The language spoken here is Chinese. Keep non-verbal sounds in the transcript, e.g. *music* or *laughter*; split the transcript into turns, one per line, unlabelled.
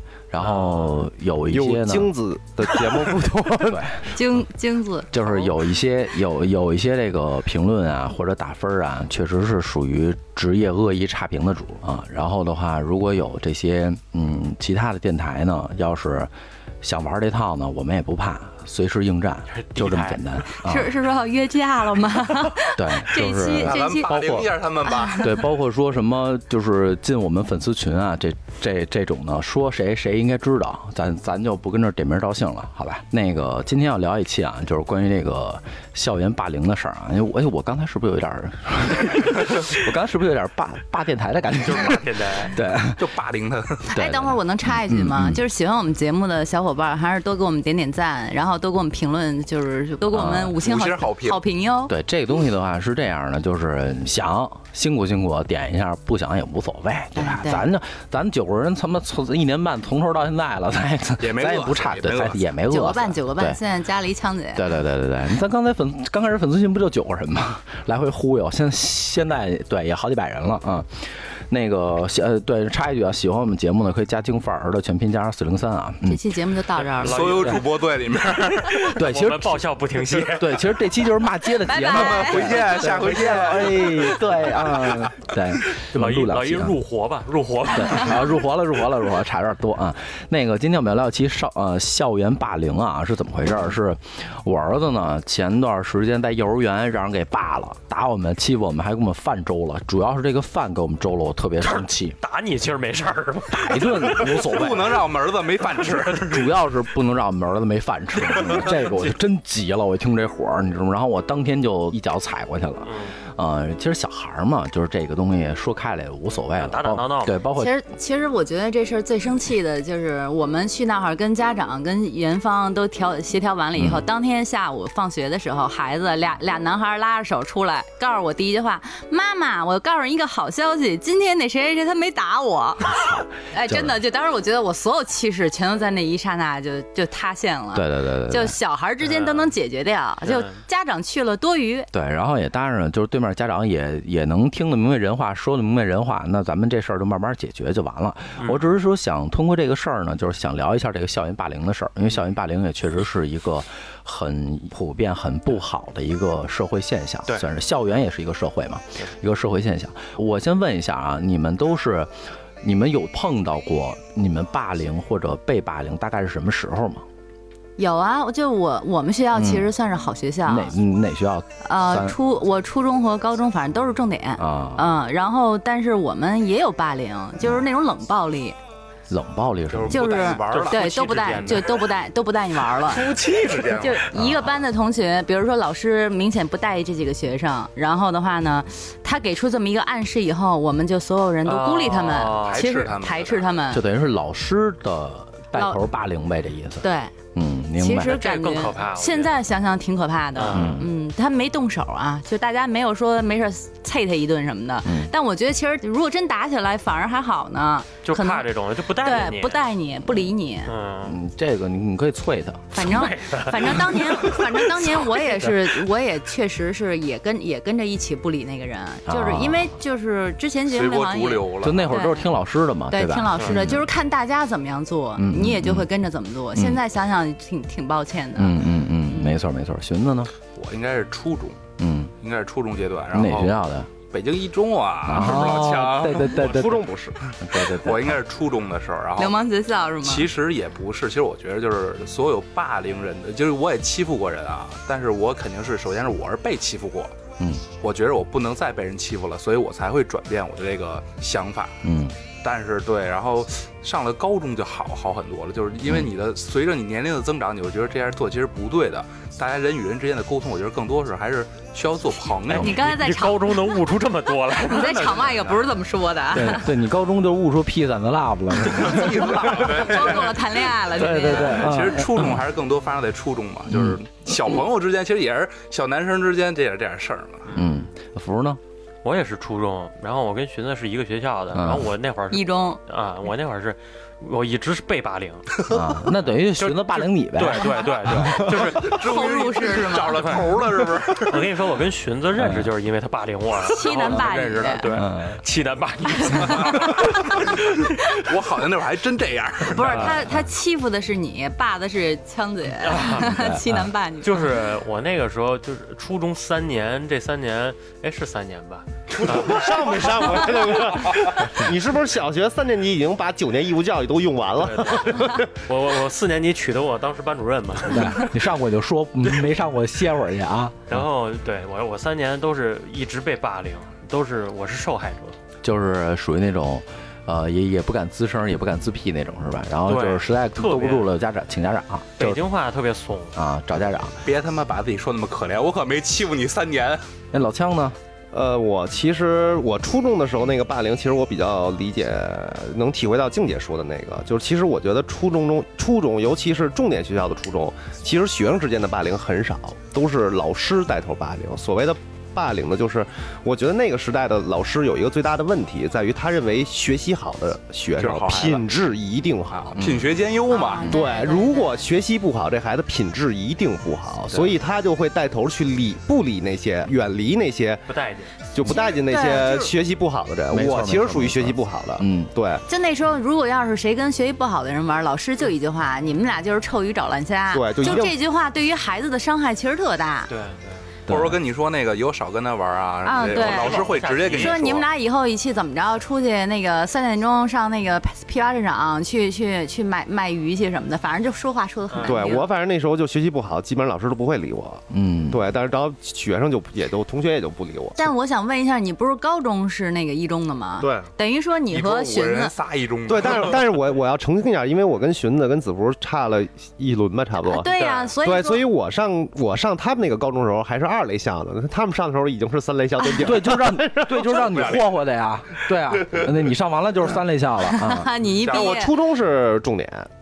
然后有一些
有
呢，
精子的节目不多，
对，
京京字
嗯就是有一些有有一些这个评论啊或者打分儿啊，确实是属于职业恶意差评的主啊。然后的话，如果有这些嗯其他的电台呢，要是想玩这套呢，我们也不怕，随时应战，就这么简
*laughs*
单啊。
哦是是说要约架了吗？
对，就
这期啊
是
那咱们霸凌一下他们吧。
*laughs* 对，包括说什么就是进我们粉丝群啊，这这这种呢，说谁谁应该知道，咱咱就不跟这儿点名道姓了，好吧？那个今天要聊一期啊，就是关于这个校园霸凌的事儿啊，因为我哎我刚才是不是有一点
*laughs*
儿， *laughs* 我刚才是不是有点儿霸霸电台的感觉？，
就是马电台
*laughs* 对
就霸凌他，
*laughs* 对嗯
哎，等会儿我能插一句吗？就是喜欢我们节目的小伙伴，还是多给我们点点赞，然后多给我们评论，就是多给我们五星
嗯
五星好评
好评哟。
对这个东西的话是这样的，就是想辛苦辛苦点一下，不想也无所谓，对吧？
哎对
咱就咱九个人他妈从一年半从头到现在了，咱也
也没
咱也
饿
不
死
差，
也
对
没
咱
饿死
也没饿死，
九个半，九个
对
半，现在家里枪姐
对对对对对，咱刚才粉刚开始粉丝群不就九个人吗？ *laughs* 来回忽悠，现现在对也好几百人了啊。那个喜呃对，插一句啊，喜欢我们节目的可以加京范儿的全拼加上四零三啊。
这
*laughs*
嗯，
期节目就到这儿了。
*laughs* 所有主播队里面，
对，其
我
实。
们爆笑不 *laughs* 停歇
对，其实这期就是骂街的节目，
*laughs*
拜拜
回见，下回见。
哎，对啊，对，这么
老一
录
老
两
一
期啊。
入活吧，入活吧。，
对，啊，入活了，入活了，入活了，差有点多啊。那个，今天我们要聊一期少呃校园霸凌啊，是怎么回事儿？是我儿子呢，前段时间在幼儿园让人给霸了，打我们，欺负我们，还给我们饭周了，主要是这个饭给我们周了，我特别生气
打你其实没事儿，
打一顿无所
*laughs* 不
谓，
能让我们儿子没饭 *laughs* 吃。
主要是不能让我们儿子没饭
*laughs*
吃，嗯这个我就真急了，我一听这火儿，你知道吗？然后我当天就一脚踩过去了，
嗯
呃，其实小孩儿嘛，就是这个东西说开了也无所谓了，
打打闹闹
包对，包括
其实，其实我觉得这事儿最生气的就是我们去那儿跟家长、跟园方都调协调完了以后，
嗯
当天下午放学的时候，孩子俩俩男孩拉着手出来，告诉我第一句话：“妈妈，我告诉你一个好消息，今天那谁谁谁他没打
*laughs*
我。”哎，
就是
真的，就当时我觉得我所有气势全都在那一刹那就就塌陷了。
对对对对对，
就小孩之间都能解决掉，
嗯
就家长去了多余。
对，然后也搭上了，就是对面家长也也能听得明白人话，说得明白人话，那咱们这事儿就慢慢解决就完了。我只是说想通过这个事儿呢，就是想聊一下这个校园霸凌的事儿，因为校园霸凌也确实是一个很普遍、很不好的一个社会现象，
对
算是校园也是一个社会嘛，一个社会现象。我先问一下啊，你们都是。你们有碰到过你们霸凌或者被霸凌，大概是什么时候吗？
有啊，我就我我们学校其实算是好学校，
嗯哪嗯哪学校
呃，
三
初我初中和高中反正都是重点，
啊？
嗯，然后但是我们也有霸凌，就是那种冷暴力，
冷暴力是吗？
就是
不带你玩了，
对
夫妻
都不带，就
之间的啊
都不带都不带你玩了。
夫妻之间
就一个班的同学，比如说老师明显不待意这几个学生，然后的话呢，他给出这么一个暗示以后，我我们就所有人都孤立他们，
哦
排斥
其实
他们
排斥他们
就，等于是老师的带头霸凌呗，这意思。
对，
嗯，明
其
白。
实感
这更可
觉
怕我觉得
现在想想挺可怕的。
嗯
嗯，他没动手啊，就大家没有说没事儿啐他一顿什么的。但我觉得其实如果真打起来，反而还好呢，
就
可能
怕这种就不带
对
你，
不，带你不理你。
嗯，
嗯，这个你你可以啐他，
反正反正当年，反正当年我也是，我也确实是也跟也跟着一起不理那个人，就是因为就是之前节
随
目里
波
好像
逐
也
流
就
了。
那会儿都是听老师的嘛，
对
吧？
听老师的，就是看大家怎么样做，
嗯
你也就会跟着怎么做。现在想想挺挺抱歉的。
嗯嗯嗯，没错没错。寻子呢？
我应该是初中，
嗯，
应该是初中阶段。然
哪学
后
校的？
北京一中啊，是不是老
哦
强？
对对对对，
我初中不是，
对对对，
我应该是初中的时候。然后
流氓学校是吗？
其实也不是，其实我觉得就是所有霸凌人的，就是我也欺负过人啊，但是我肯定是首先是我是被欺负过，
嗯，
我觉得我不能再被人欺负了，所以我才会转变我的这个想法。
嗯
但是对，然后上了高中就好好很多了，就是因为你的随着你年龄的增长，你会觉得这样做其实不对的。大家人与人之间的沟通，我觉得更多是还是需要做朋友。
你刚才在
这
场
高中能悟出这么多 *laughs* 来，
你在场外可不是这么说的啊，
对
*laughs*
对，你高中就悟出 P 散的 love 了，
装够了谈恋爱了，
对对对，啊
其实初中还是更多发生在初中嘛，就是小朋友之间，其实也是小男生之间这点这点事儿嘛。
嗯，福呢？
我也是初中，然后我跟寻子是一个学校的，
嗯
然后我那会儿
*laughs*
是
一中
啊，我那会儿是，我一直是被霸凌，
啊，那等于寻思霸凌你
*laughs*
呗，
对
*laughs*
对对对，就是 *laughs*
后入室 *laughs* 是吗？
找了头了是不是？ *laughs*
我跟你说，我跟寻子认识就是因为他霸凌我，
欺男霸
然后我们认
女
识的，对，
嗯，
欺男霸女，
我好像那会儿还真这样。
不是他他欺负的是你，霸的是枪姐，
*laughs*
欺男霸女。
就是我那个时候就是初中三年，这三年，哎是三年吧？
*laughs*
*laughs*
上没上 *laughs* 过呀，大哥？你是不是小学三年级已经把九年义务教育都用完了？
我我我四年级娶的我当时班主任嘛，
对你上过就说，嗯没上过歇会儿去啊，
然后对我我三年都是一直被霸凌，都是我是受害者。
就是属于那种。呃，也也不敢吱声，也不敢自闭那种，是吧？然后就是
对
实在
特别
兜不住了，家长请家长，啊
北
就是
京话特别怂，
啊找家长。
别他妈把自己说那么可怜，我可没欺负你三年。
那老枪呢？
呃，我其实我初中的时候那个霸凌，其实我比较理解，能体会到静姐说的那个，就是其实我觉得初中中初中，尤其是重点学校的初中，其实学生之间的霸凌很少，都是老师带头霸凌。所谓的霸凌呢，就是我觉得那个时代的老师有一个最大的问题，在于他认为学习好的学
就是
生
好孩子
品质一定好。
啊，品学兼优嘛
嗯啊。
对，如果学习不好，这孩子品质一定不好，所以他就会带头去理不理那些，远离那些
不待见。
就不待见那
对
些
就是
学习不好的
没
人。
错
我其实属于学习不好的，
嗯，
对
就那时候，如果要是谁跟学习不好的人玩，老师就一句话：“你们俩就是臭鱼找烂虾。”
对
就
就一定
这句话对于孩子的伤害其实特大。
对
或者说跟你说那个以后少跟他玩啊，
啊
这
对
老师会直接跟
说
说
你们俩以后一起怎么着，出去那个三点钟上那个批发市场去去去卖卖鱼去什么的，反正就说话说的很难
对，
听
我反正那时候就学习不好，基本上老师都不会理我。
嗯，
对，但是然后学生就也都同学也就不理
*laughs*
我。
但我想问一下，你不是高中是那个一中的吗？，
对
等于说你
一桌
和
五
寻
人
子，
仨一中的，
对，但是
*laughs*
但是我我要澄清一下，因为我跟荀子跟子福差了一轮吧，差不多。
啊对呀，
哦对
所以
对，
说
所以我上我上他们那个高中的时候还是二类校的，他们上的时候已经是三类校垫底了。
对，就让对，就让你霍霍的呀，对 *laughs* 啊，那你上完了就是三类校了 *laughs* 啊。
你一毕
但
业，
我初中是重点，